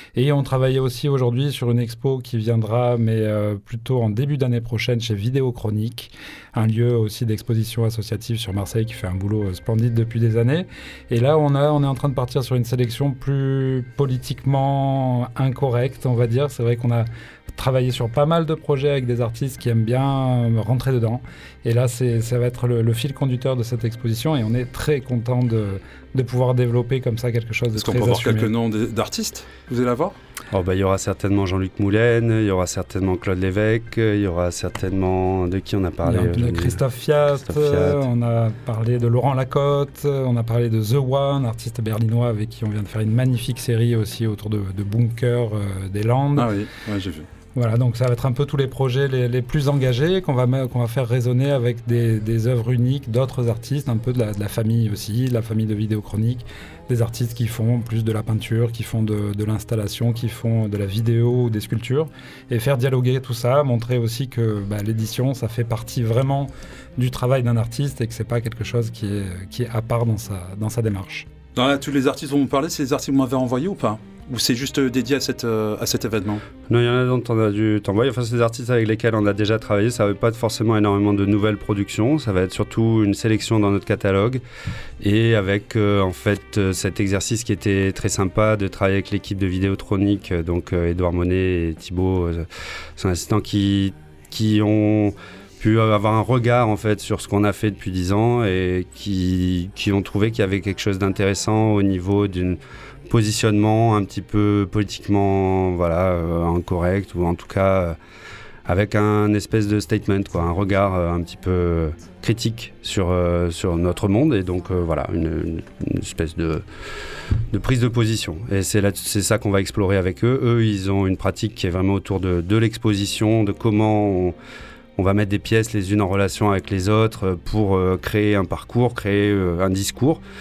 Et on travaillait aussi aujourd'hui sur une expo qui viendra, mais euh, plutôt en début d'année prochaine chez Vidéo Chronique, un lieu aussi d'exposition associative sur Marseille qui fait un boulot euh, splendide depuis des années. Et là, on, a, on est en train de partir sur une sélection plus politiquement incorrecte, on va dire. C'est vrai qu'on a travaillé sur pas mal de projets avec des artistes qui aiment bien euh, rentrer dedans. Et là, c'est, ça va être le, le fil conducteur de cette exposition et on est très content de, de pouvoir développer comme ça quelque chose de Est-ce qu'on peut avoir assumé. quelques noms d'artistes Vous allez la voir Oh, bah, il y aura certainement Jean-Luc Moulin, il y aura certainement Claude Lévesque, il y aura certainement de qui on a parlé Il y a euh, Christophe Fiat, Christophe Fiat. euh, on a parlé de Laurent Lacotte, euh, on a parlé de The One, artiste berlinois avec qui on vient de faire une magnifique série aussi autour de, de bunkers euh, des Landes. Ah oui, ouais, j'ai vu. Voilà, donc ça va être un peu tous les projets les, plus engagés qu'on va, faire résonner avec des, œuvres uniques d'autres artistes, un peu de la, famille aussi, de la famille de vidéo chronique, des artistes qui font plus de la peinture, qui font de, l'installation, qui font de la vidéo ou des sculptures, et faire dialoguer tout ça, montrer aussi que bah, l'édition, ça fait partie vraiment du travail d'un artiste et que c'est pas quelque chose qui est, à part dans sa, démarche. Dans tous les artistes dont vous parlez, c'est les artistes que vous m'avez envoyés ou pas? Ou c'est juste euh, dédié euh, à cet événement? Non, il y en a dont on a dû t'envoyer. Enfin, c'est des artistes avec lesquels on a déjà travaillé. Ça ne va pas forcément énormément de nouvelles productions. Ça va être surtout une sélection dans notre catalogue. Et avec, euh, en fait, cet exercice qui était très sympa de travailler avec l'équipe de Vidéotronique, donc euh, Edouard Monet et Thibaut, euh, son assistant, qui, qui ont pu avoir un regard en fait sur ce qu'on a fait depuis 10 ans et qui ont trouvé qu'il y avait quelque chose d'intéressant au niveau d'une positionnement un petit peu politiquement voilà euh, incorrect ou en tout cas euh, avec un espèce de statement quoi un regard euh, un petit peu critique sur sur notre monde. Et donc voilà une, espèce de de prise de position. Et c'est ça qu'on va explorer avec eux. Eux ils ont une pratique qui est vraiment autour de, de l'exposition de comment on, va mettre des pièces les unes en relation avec les autres pour créer un parcours créer un discours